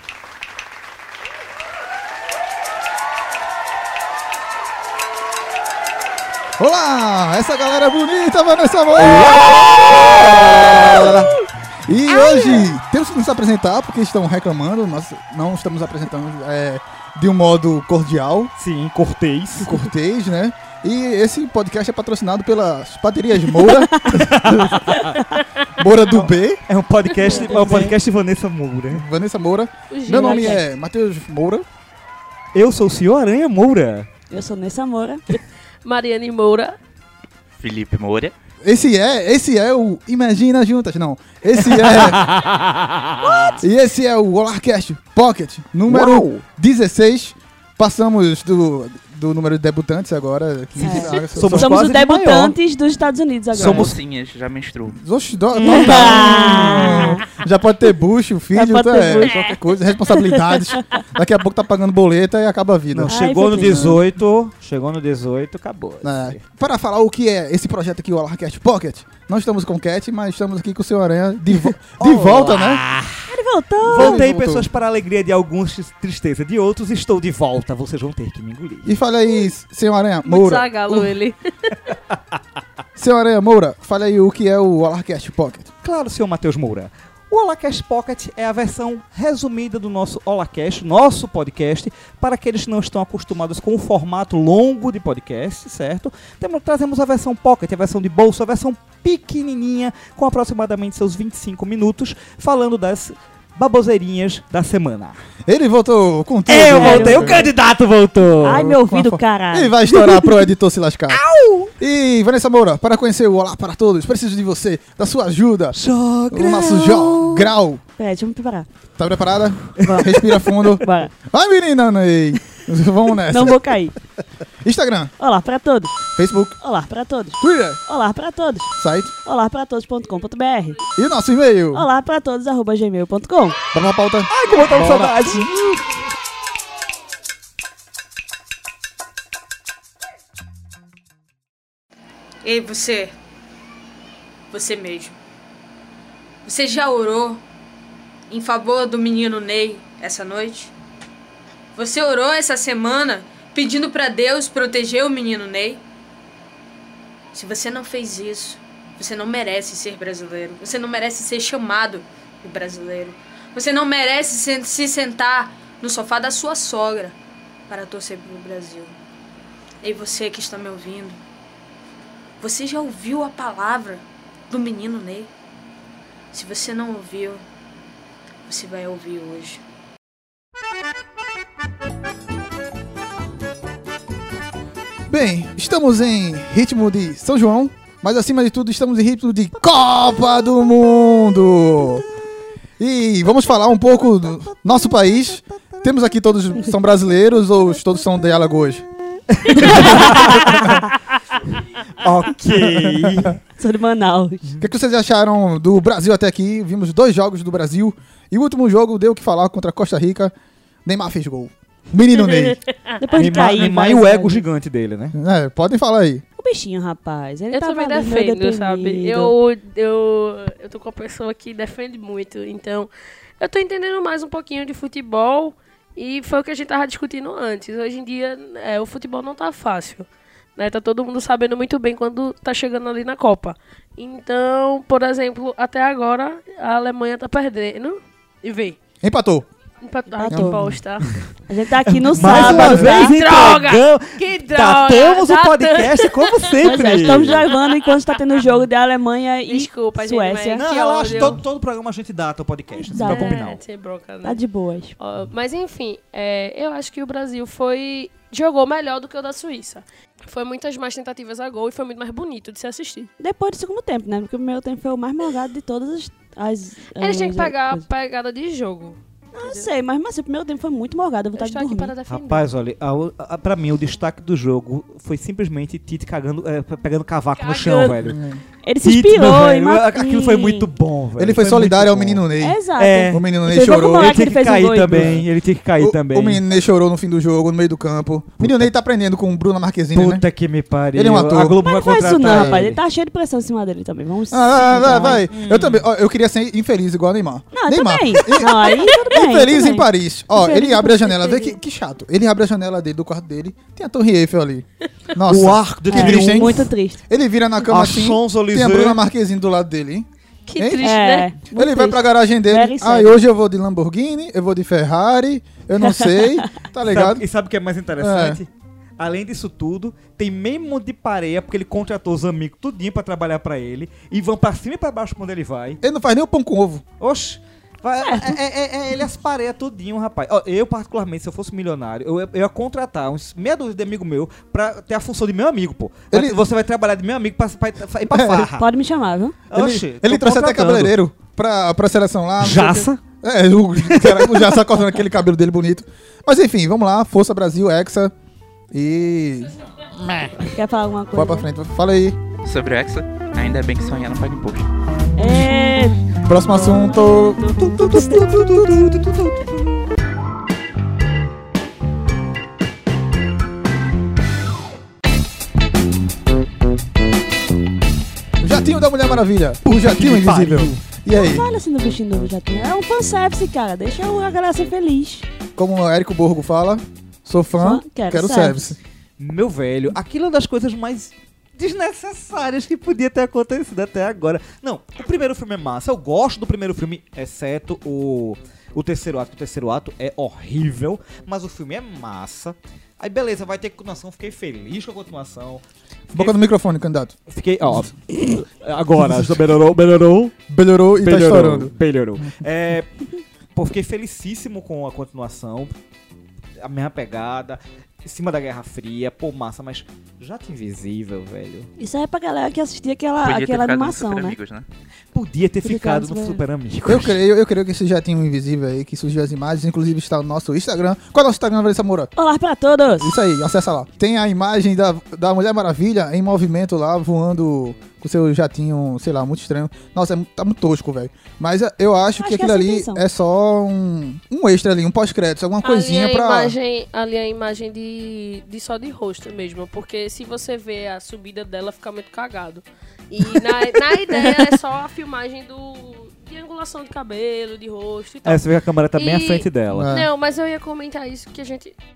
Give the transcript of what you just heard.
Olá, essa galera é bonita, Vanessa Moura! E hoje temos que nos apresentar porque estão reclamando, nós não estamos apresentando é, de um modo cordial, Sim, cortês. cortês, né? E esse podcast é patrocinado pelas padarias Moura, Moura do B, É um podcast, é um podcast Vanessa Moura. Vanessa Moura. O Gil Meu nome aqui. é Matheus Moura. Eu sou o senhor Aranha Moura. Eu sou Nessa Moura. Mariane Moura. Felipe Moura. Esse é, esse é o Imagina Juntas, não. Esse é. e esse é o Olarcast Pocket, número 16. Passamos do, do número de debutantes agora. Que É. Ah, Somos Somos quase os de maior. debutantes dos Estados Unidos agora. Somos- Mocinhas, já menstruou. Oxe, dó- não dá. Já pode ter bucho, filho, pode tá, ter é, bucho. qualquer coisa, responsabilidades. Daqui a pouco tá pagando boleta e acaba a vida. Não, Ai, chegou no Felipe. 18, chegou no 18, acabou. É. Para falar o que é esse projeto aqui, o Olarcast Pocket, não estamos com o Cat, mas estamos aqui com o seu Aranha de, vo- de volta, né? Ele voltou. Voltei, Voltou. pessoas, para a alegria de alguns, tris- tristeza de outros. Estou de volta, vocês vão ter que me engolir. E fala aí, senhor Aranha Muito Moura. Uh. zagalo ele. Seu Aranha Moura, fala aí o que é o Alarcast Pocket. Claro, senhor Matheus Moura. O Olacast Pocket é a versão resumida do nosso Olacast, nosso podcast, para aqueles que não estão acostumados com o formato longo de podcast, certo? Temos, trazemos a versão Pocket, a versão de bolso, a versão pequenininha, com aproximadamente seus 25 minutos, falando das baboseirinhas da semana. Ele voltou com tudo. Eu Sério? voltei, o candidato voltou! Ai, meu ouvido, Ele caralho. vai estourar pro editor se lascar. E Vanessa Moura, para conhecer o Olá para Todos, preciso de você, da sua ajuda. Sogra! O nosso Jó Grau. Peraí, deixa eu me preparar. Tá preparada? Vamos. Respira fundo. Bora. Vai, menina! Ney. Vamos nessa. Não vou cair. Instagram, Olá pra todos. Facebook, Olá pra todos. Twitter, Olá pra todos. site Olá pra todos.com.br. e o nosso e-mail. Olá pra todos, arroba gmail.com. Bora na pauta. Ai, como eu tava com Bora. saudade! Ei, você. Você mesmo. Você já orou em favor do menino Ney essa noite? Você orou essa semana pedindo pra Deus proteger o menino Ney? Se você não fez isso, você não merece ser brasileiro. Você não merece ser chamado de brasileiro. Você não merece se- se sentar no sofá da sua sogra para torcer pelo Brasil. Ei, você que está me ouvindo, você já ouviu a palavra do menino Ney? Se você não ouviu, você vai ouvir hoje. Bem, estamos em ritmo de São João, mas acima de tudo estamos em ritmo de Copa do Mundo. E vamos falar um pouco do nosso país. Temos aqui todos são brasileiros ou todos são de Alagoas? Ok! Sou de Manaus. O que, é que vocês acharam do Brasil até aqui? Vimos dois jogos do Brasil e o último jogo deu o que falar contra a Costa Rica. Neymar fez gol. Menino Ney. Ah, Depois de Neymar- cair. Neymar vai, e o vai. ego gigante dele, né? É, podem falar aí. O bichinho, rapaz. Ele Eu tava também ali meio defendo, sabe? deprimido. Eu, eu, eu tô com uma pessoa que defende muito, então eu tô entendendo mais um pouquinho de futebol e foi o que a gente tava discutindo antes. Hoje em dia é, o futebol não tá fácil. Né? Tá todo mundo sabendo muito bem quando tá chegando ali na Copa. Então, por exemplo, até agora a Alemanha tá perdendo. E vê. Empatou. Empatou. Ah, que Empatou. bosta. A gente tá aqui no Mais uma sábado. né? vez, Que entregamos- droga! Que Tá droga! um Tá Datamos o Datamos. podcast como Pois sempre. é, estamos gravando enquanto está tendo o jogo da Alemanha e Desculpa, gente, Suécia. mas- Não, Que relaxa, ódio. todo, todo programa a gente data o podcast, assim, não se Data. preocupe não. É, sem bronca, né? Tá de boas. Ó, Mas enfim, é, eu acho que o Brasil foi jogou melhor do que o da Suíça. Foi muitas mais tentativas a gol e foi muito mais bonito de se assistir. Depois do segundo tempo, né? Porque o meu tempo foi o mais malgado de todas as. as Eles têm que pagar a Não pegada de jogo. sei, mas, mas assim, o primeiro tempo foi muito malgado. eu tá Vontade Eu estou de aqui dormir. para defender. Rapaz, olha, a, a- pra mim o destaque do jogo foi simplesmente Tite cagando, eh, é, pegando cavaco no chão, Cagando. velho. Ele se Pitman, inspirou em velho. Matilda. Aquilo foi muito bom, velho. Ele foi, muito solidário ao bom. menino Ney. Exato. É. O menino Ney Ele fez chorou. como lá Ele que tinha ele que fez o cair doido. também. Ele tinha que cair o, também. o menino né? Ney chorou no fim do jogo, no meio do campo. O menino Ney tá aprendendo com o Bruno Marquezine, né? Puta que me pariu. Ele é um ator. A Globo Mas não vai faz isso contratar não, rapaz. Ele ele. tá cheio de pressão em cima dele também. Vamos Ah, vai, se vai. Eu também. ó, eu queria ser infeliz igual a Neymar. Hum. Não, tudo Neymar. bem. Não, aí tudo bem. infeliz É, tudo em bem. Paris. Ó, Infeliz ele em abre a Paris, janela. Vê que, infeliz. que chato. Ele abre a janela dele, do quarto dele. Tem a Torre Eiffel ali. Nossa. O arco do que É, triste, hein? Muito triste. Ele vira na cama A assim. Tem a Champs-Élysées. Bruna Marquezine do lado dele, hein? Que Hein? triste, É, né? muito ele vai triste. pra garagem dele. Very Ai, sad. hoje eu vou de Lamborghini, eu vou de Ferrari, eu não sei. Tá ligado? Sabe- e sabe o que é mais interessante? Além disso tudo, tem mesmo monte de pareia, porque ele contratou os amigos tudinho pra trabalhar pra ele, e vão pra cima e pra baixo quando ele vai. Ele não faz nem o pão com ovo. Oxe, vai- é, é- é- é ele as pareia tudinho, rapaz. Ó, eu, particularmente, se eu fosse milionário, eu, ia- eu ia contratar uns meia dúzia de amigo meu pra ter a função de meu amigo, pô. Vai- Ele- É, Você vai trabalhar de meu amigo pra, pra, pra ir pra farra. Pode me chamar, viu? Oxe, Ele, ele tô trouxe até contratando. cabeleireiro pra, pra seleção lá. não sei o quê. Jaça. É, o, cara, o Jaça cortando aquele cabelo dele bonito. Mas enfim, vamos lá. Força Brasil, Hexa. E. Quer falar alguma Vai coisa? pra frente. Fala aí. Sobre o Hexa, ainda bem que sonhar não paga imposto. É, Próximo assunto. Jatinho da Mulher Maravilha. O Jatinho que Invisível. pariu. E aí? olha assim do bichinho do jatinho. É um fanservice, cara. Deixa a galera ser feliz. Como o Érico Borgo fala, sou fã, Fã, quero, quero service. service. Meu velho, aquilo é uma das coisas mais desnecessárias que podia ter acontecido até agora. Não, o primeiro filme é massa, eu gosto do primeiro filme, exceto o, o terceiro ato. O terceiro ato é horrível, mas o filme é massa. Aí beleza, vai ter continuação, fiquei feliz com a continuação. Boca no microfone, candidato. Fiquei, ó. Agora, já melhorou, melhorou. Melhorou e tá estourando. Melhorou. É, pô, fiquei felicíssimo com a continuação. A mesma pegada. Em cima da Guerra Fria. Pô, massa, mas Jato Invisível, velho. Isso aí é pra galera que assistia aquela, Podia ter Ah, aquela ficado no animação, Super né? Amigos, né? Podia ter Podia ficado ficar no no né? Super Amigo. Eu creio, eu creio que esse Jatinho Invisível aí, que surgiu as imagens, inclusive está no nosso Instagram. Qual é o nosso Instagram, Vanessa Moura? Olá pra todos! Isso aí, acessa lá. Tem a imagem da, da Mulher Maravilha em movimento lá, voando com seu jatinho, sei lá, muito estranho. Nossa, é, mu- tá muito tosco, velho. Mas é, eu acho, Acho que que aquilo essa é a ali intenção. é só um, um extra ali, um pós-crédito, alguma coisinha ali é pra. a imagem, ali é a imagem de, de só de rosto mesmo, porque se você vê a subida dela, fica muito cagado. E na, na ideia é só a filmagem do, de angulação de cabelo, de rosto e tal. É, você vê que a câmera tá bem à E- frente dela. É. Não, mas eu ia comentar isso que a gente